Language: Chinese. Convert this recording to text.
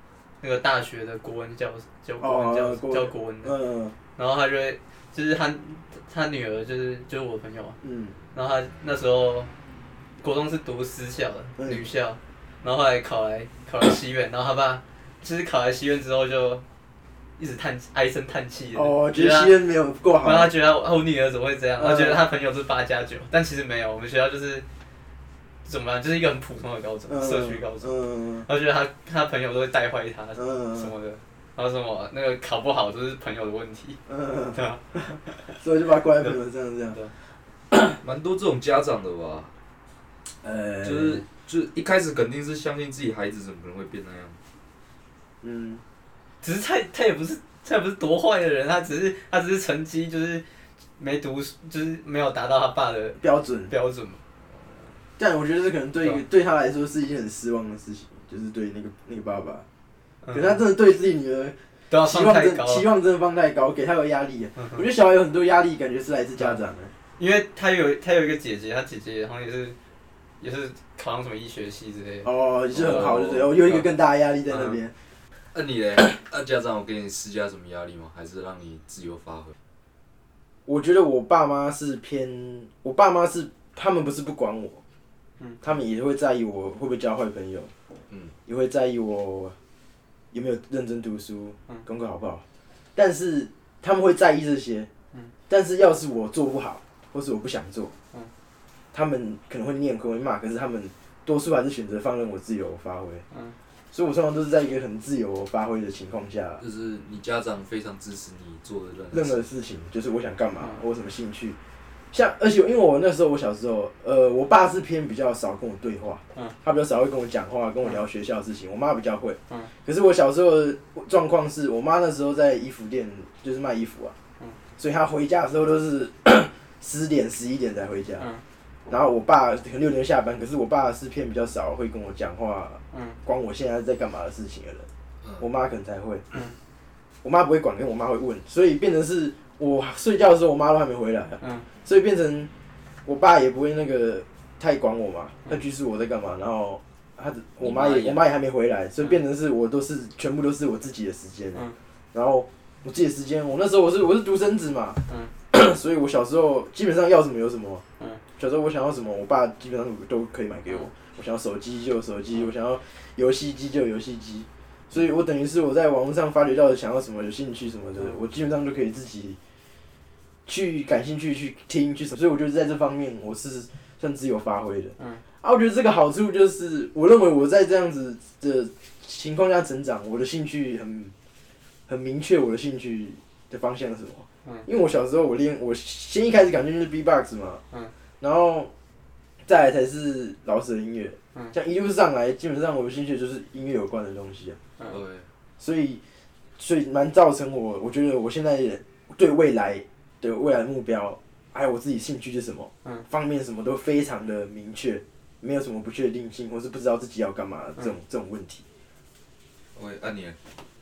那个大学的国文教教国文教哦国文教国文的，嗯然后他就会就是他他女儿就是就是我朋友啊，嗯然后他那时候国中是读私校的嗯女校，然后后来考来考来西院，然后他爸就是考来西院之后就一直叹唉声叹气的，哦，觉觉得得他吸烟没有够然啊后他好，觉得他我女儿怎么会这样？嗯他觉得他朋友是八加九，但其实没有，我们学校就是怎么样，就是一个很普通的高中，嗯社区高中。嗯他觉得他他朋友都会带坏他什嗯么的，然后什么那个考不好就是朋友的问 题，嗯，对吧？所以就把他关在朋友这样这样，嗯蛮多这种家长的吧，呃，就是就是一开始肯定是相信自己孩子怎么可能会变那样，嗯。只是他他也不是他也不是多坏的人，他只是他只是成绩就是没读书，就是没有达到他爸的标准，标准嘛。但我觉得这可能对一个对啊对他来说是一件很失望的事情，就是对那个那个爸爸，嗯可是他真的对自己女儿都要期放望太真高啊期了，望真的放太高，给他有压力啊。嗯我觉得小孩有很多压力，感觉是来自家长的。因为他有他有一个姐姐，他姐姐好像也是也是考上什么医学系之类的。哦，就是很好，哦对不对？我有一个更大的压力在那边。那、你 嘞？那、家长有给你施加什么压力吗？还是让你自由发挥？我觉得我爸妈是偏，我爸妈是他们不是不管我，嗯他们也会在意我会不会交坏朋友，嗯，也会在意我有没有认真读书嗯，功课好不好。但是他们会在意这些，但是要是我做不好，或是我不想做，嗯他们可能会念，可能会骂，可是他们多数还是选择放任我自由发挥。嗯所以我通常都是在一个很自由发挥的情况下，就是你家长非常支持你做的任何任事，何事情，就是我想干嘛，嗯我有什么兴趣。像，而且因为我那时候我小时候，呃，我爸是偏比较少跟我对话，嗯他比较少会跟我讲话，跟我聊学校的事情。我妈比较会，嗯可是我小时候的状况是我妈那时候在衣服店就是卖衣服啊，嗯所以她回家的时候都是 十点十一点才回家，嗯然后我爸可能六点下班，可是我爸是偏比较少会跟我讲话，嗯管我现在在干嘛的事情的人。我嗯，妈可能才会嗯。我妈不会管，跟我妈会问，所以变成是我睡觉的时候，我妈都还没回来，啊嗯所以变成我爸也不会那个太管我嘛，他居是我在干嘛，然后他只我妈你妈也也我妈也还没回来，所以变成是我都是全部都是我自己的时间，嗯然后我自己的时间，我那时候我是我是独生子嘛， 所以我小时候基本上要什么有什么，嗯小时候我想要什么，我爸基本上都可以买给我。我想要手机就有手机，我想要游戏机就有游戏机，所以我等于是我在网络上发掘到想要什么有兴趣什么的，嗯我基本上就可以自己去感兴趣去听去什么，所以我觉得在这方面我是算自由发挥的。嗯啊，我觉得这个好处就是，我认为我在这样子的情况下成长，我的兴趣很很明确，我的兴趣的方向是什么。嗯因为我小时候我练，我先一开始感觉就是 B-box 嘛，嗯然后再来才是老舍音乐，嗯像一路上来，基本上我的兴趣就是音乐有关的东西啊，嗯对，所以所以蛮造成我，我觉得我现在也对未来的未来目标，还有我自己兴趣是什么，嗯方面什么都非常的明确，没有什么不嗯确定性或是不知道自己要干嘛的这种、这种问题。啊我也按你嘞，